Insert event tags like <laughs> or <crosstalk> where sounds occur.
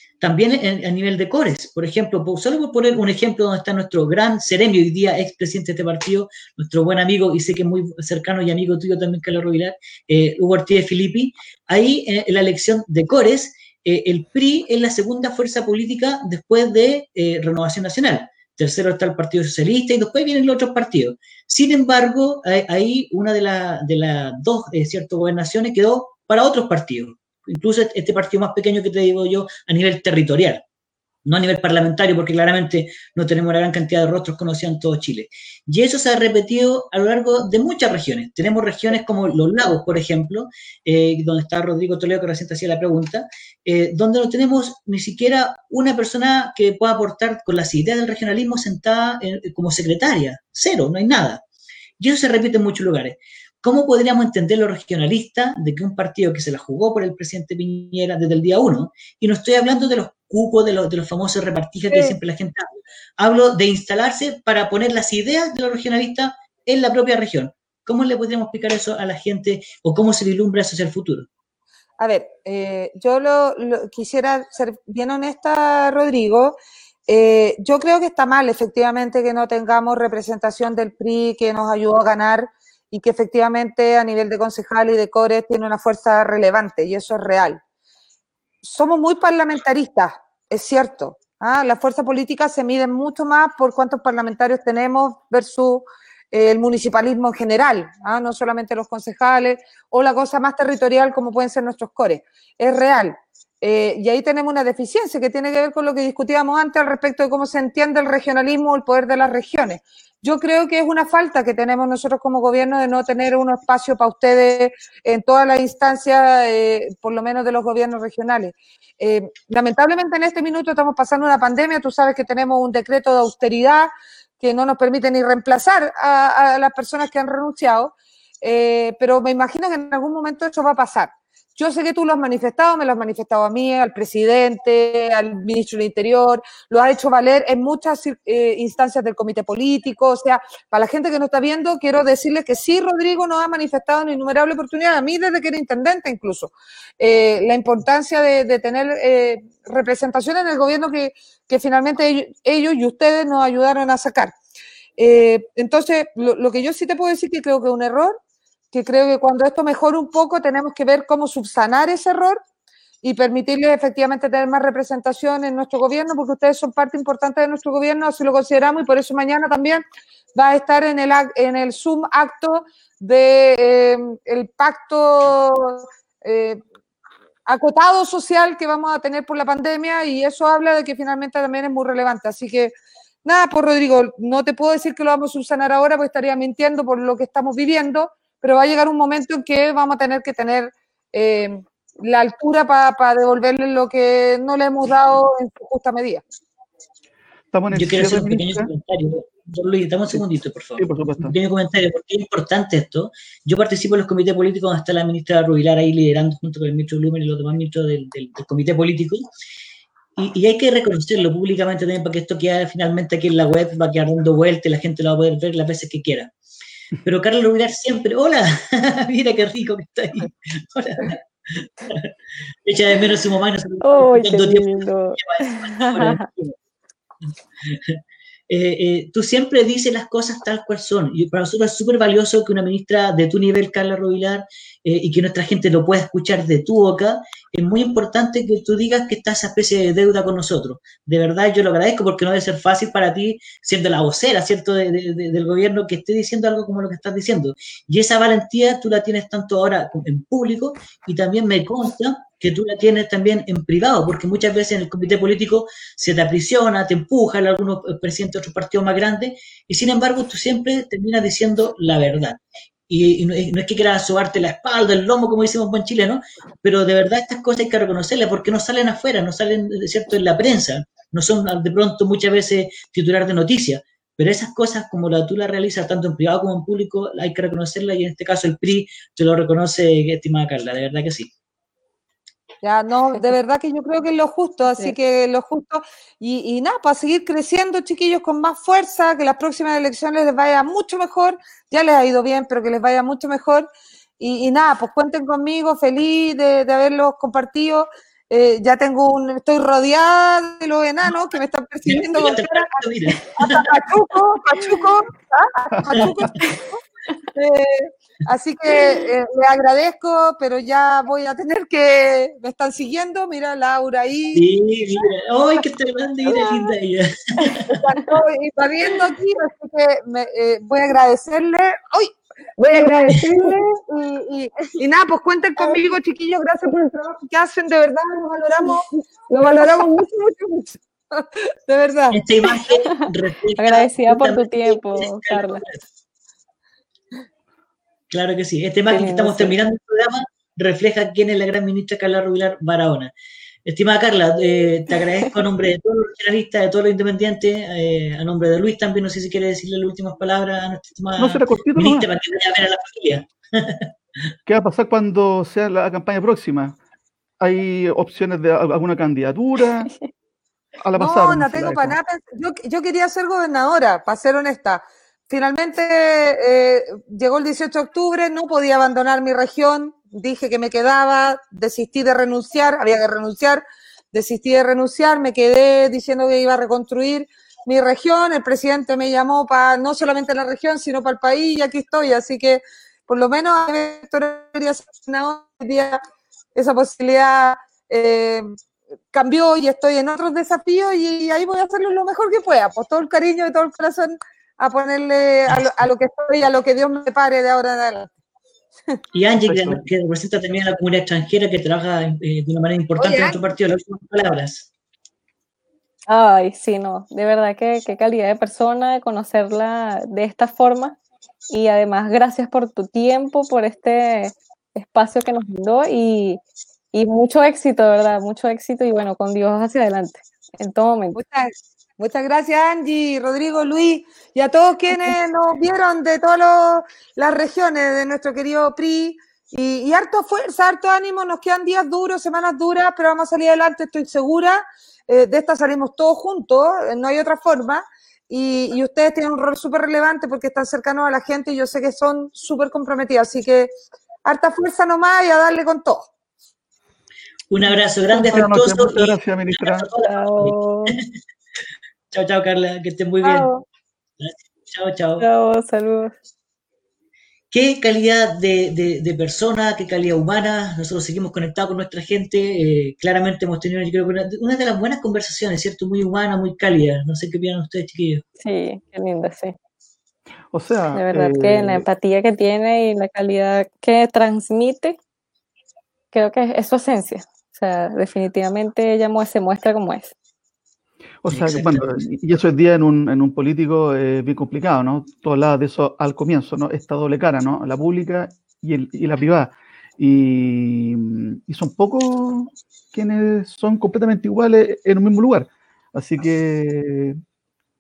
También a nivel de cores, por ejemplo, solo por poner un ejemplo donde está nuestro gran Seremio, hoy día expresidente de este partido, nuestro buen amigo, y sé que muy cercano y amigo tuyo también, Carlos Rovilar, eh, Hugo Ortiz de Filippi, ahí eh, en la elección de cores, eh, el PRI es la segunda fuerza política después de eh, Renovación Nacional. Tercero está el Partido Socialista y después vienen los otros partidos. Sin embargo, ahí una de, de las dos ciertas gobernaciones quedó para otros partidos incluso este partido más pequeño que te digo yo a nivel territorial, no a nivel parlamentario, porque claramente no tenemos la gran cantidad de rostros conocidos en todo Chile. Y eso se ha repetido a lo largo de muchas regiones. Tenemos regiones como Los Lagos, por ejemplo, eh, donde está Rodrigo Toledo, que recién hacía la pregunta, eh, donde no tenemos ni siquiera una persona que pueda aportar con las ideas del regionalismo sentada como secretaria. Cero, no hay nada. Y eso se repite en muchos lugares. ¿Cómo podríamos entender lo regionalista de que un partido que se la jugó por el presidente Piñera desde el día uno, y no estoy hablando de los cupos, de los, de los famosos repartijas que siempre la gente habla, hablo de instalarse para poner las ideas de los regionalistas en la propia región. ¿Cómo le podríamos explicar eso a la gente o cómo se vislumbra eso hacia el futuro? A ver, eh, yo lo, quisiera ser bien honesta, Rodrigo. Eh, yo creo que está mal, efectivamente, que no tengamos representación del PRI que nos ayudó a ganar y que efectivamente a nivel de concejal y de core tiene una fuerza relevante y eso es real. Somos muy parlamentaristas, es cierto. ¿ah? La fuerza política se mide mucho más por cuántos parlamentarios tenemos versus eh, el municipalismo en general, ¿ah? no solamente los concejales o la cosa más territorial como pueden ser nuestros cores. Es real. Eh, y ahí tenemos una deficiencia que tiene que ver con lo que discutíamos antes al respecto de cómo se entiende el regionalismo o el poder de las regiones. Yo creo que es una falta que tenemos nosotros como gobierno de no tener un espacio para ustedes en todas las instancias, eh, por lo menos de los gobiernos regionales. Eh, lamentablemente en este minuto estamos pasando una pandemia, tú sabes que tenemos un decreto de austeridad que no nos permite ni reemplazar a, las personas que han renunciado, pero me imagino que en algún momento eso va a pasar. Yo sé que tú lo has manifestado, me lo has manifestado a mí, al presidente, al ministro del Interior, lo has hecho valer en muchas eh, instancias del comité político. O sea, para la gente que no está viendo, quiero decirles que sí, Rodrigo nos ha manifestado en innumerables oportunidades, a mí desde que era intendente incluso, eh, la importancia de, tener eh, representación en el gobierno que, finalmente ellos, y ustedes nos ayudaron a sacar. entonces, lo, lo que yo sí te puedo decir que creo que es un error que creo que cuando esto mejore un poco tenemos que ver cómo subsanar ese error y permitirles efectivamente tener más representación en nuestro gobierno, porque ustedes son parte importante de nuestro gobierno, así lo consideramos, y por eso mañana también va a estar en el, en el Zoom acto de eh, pacto eh, acotado social que vamos a tener por la pandemia, y eso habla de que finalmente también es muy relevante. Así que nada, pues Rodrigo, no te puedo decir que lo vamos a subsanar ahora, porque estaría mintiendo por lo que estamos viviendo, pero va a llegar un momento en que vamos a tener que tener eh, la altura para devolverle lo que no le hemos dado en su justa medida. Yo quiero hacer un pequeño comentario. Luis, dame un segundito, por favor. Sí, por supuesto. Un pequeño comentario, porque es importante esto. Yo participo en los comités políticos donde está la ministra Rubilar ahí liderando junto con el ministro Blumen y los demás ministros del, comité político. Y, y, hay que reconocerlo públicamente también para que esto quede finalmente aquí en la web, va a quedar dando vueltas y la gente lo va a poder ver las veces que quiera. Pero Carlos Rubilar siempre, hola, <laughs> mira qué rico que está ahí. <laughs> Hola. <laughs> Echa de menos su mamá y oh, tiempo. Eh, eh, tú siempre dices las cosas tal cual son. Y para nosotros es súper valioso que una ministra de tu nivel, Carla Rovilar, eh, y que nuestra gente lo pueda escuchar de tu boca, es muy importante que tú digas que está esa especie de deuda con nosotros. De verdad, yo lo agradezco porque no debe ser fácil para ti, siendo la vocera, ¿cierto?, del gobierno, que esté diciendo algo como lo que estás diciendo. Y esa valentía tú la tienes tanto ahora en público y también me consta que tú la tienes también en privado, porque muchas veces en el comité político se te aprisiona, te empuja a algunos presidentes de otros partidos más grandes, y sin embargo tú siempre terminas diciendo la verdad. Y, no, es que quieras sobarte la espalda, el lomo, como decimos en Chile, ¿no? Pero de verdad estas cosas hay que reconocerlas porque no salen afuera, no salen, ¿cierto?, en la prensa, no son de pronto muchas veces titular de noticias, pero esas cosas como la tú las realizas tanto en privado como en público, hay que reconocerlas y en este caso el PRI te lo reconoce, estimada Carla, de verdad que sí. Ya, no, de verdad que yo creo que es lo justo, así que lo justo. Y, nada, para seguir creciendo, chiquillos, con más fuerza, que las próximas elecciones les vaya mucho mejor. Ya les ha ido bien, pero que les vaya mucho mejor. Y, nada, pues cuenten conmigo, feliz de, de haberlos compartido. Eh, ya tengo un, estoy rodeada de los enanos que me están persiguiendo con hasta Pachuco, Pachuco, ¿ah? <laughs> Pachuco, eh, así que eh, le agradezco, pero ya voy a tener que. Me están siguiendo, mira Laura ahí. Sí, mira, ¡ay, qué tremenda y linda ella! Está viendo aquí, así que me, eh, voy a agradecerle. ¡Ay! Voy a agradecerle y, y, nada, pues cuenten conmigo, chiquillos, gracias por el trabajo que hacen, de verdad, lo valoramos, lo valoramos mucho, mucho, mucho. <laughs> De verdad. Esta imagen Agradecida por tu tiempo, Carla. Claro que sí. Este imagen que estamos terminando el programa refleja quién es la gran ministra Carla Rubilar Barahona. Estimada Carla, eh, te agradezco a nombre de todos los regionalistas, de todos los independientes, eh, a nombre de Luis también, no sé si quiere decirle las últimas palabras a nuestra estimada no, será cortito, ministra para que vaya a ver a la familia. <laughs> ¿Qué va a pasar cuando sea la campaña próxima? ¿Hay opciones de alguna candidatura? A la <laughs> no, no tengo para nada. Yo, yo quería ser gobernadora, para ser honesta. Finalmente eh, llegó el 18 de octubre, no podía abandonar mi región, dije que me quedaba, desistí de renunciar, había que renunciar, desistí de renunciar, me quedé diciendo que iba a reconstruir mi región, el presidente me llamó para no solamente la región, sino para el país y aquí estoy, así que por lo menos esa posibilidad eh, cambió y estoy en otros desafíos y ahí voy a hacerlo lo mejor que pueda, por todo el cariño y todo el corazón a ponerle a lo, que estoy, a lo que Dios me pare de ahora en adelante. Y Angie, que, representa también a la comunidad extranjera que trabaja eh, de una manera importante en nuestro partido, las últimas palabras. Ay, sí, no, de verdad que qué calidad de persona, conocerla de esta forma y además gracias por tu tiempo, por este espacio que nos brindó y, y mucho éxito, ¿verdad? Mucho éxito y bueno, con Dios hacia adelante en todo momento. Muchas gracias, Angie, Rodrigo, Luis y a todos quienes nos vieron de todas las regiones de nuestro querido PRI. Y, harto fuerza, harto ánimo, nos quedan días duros, semanas duras, pero vamos a salir adelante, estoy segura. Eh, de esta salimos todos juntos, eh, no hay otra forma. Y, ustedes tienen un rol súper relevante porque están cercanos a la gente y yo sé que son súper comprometidos. Así que harta fuerza nomás y a darle con todo. Un abrazo grande, afectuoso. Muchas gracias, ministra. Chao. chao, Carla, que estén muy bien. Chao, chao. Chao, saludos qué calidad de, persona, qué calidad humana. Nosotros seguimos conectados con nuestra gente. Eh, claramente hemos tenido, yo creo, una, una, de las buenas conversaciones, ¿cierto? Muy humana, muy cálida. No sé qué opinan ustedes, chiquillos. Sí, qué linda, sí. O sea. De verdad que la eh, empatía que tiene y la calidad que transmite, creo que es su esencia. O sea, definitivamente ella se muestra como es. O sea, bueno, y eso es día en un, en un político es bien complicado, ¿no? Tú hablabas de eso al comienzo, ¿no? Esta doble cara, ¿no? La pública y, el, y la privada. Y, y, son pocos quienes son completamente iguales en un mismo lugar. Así que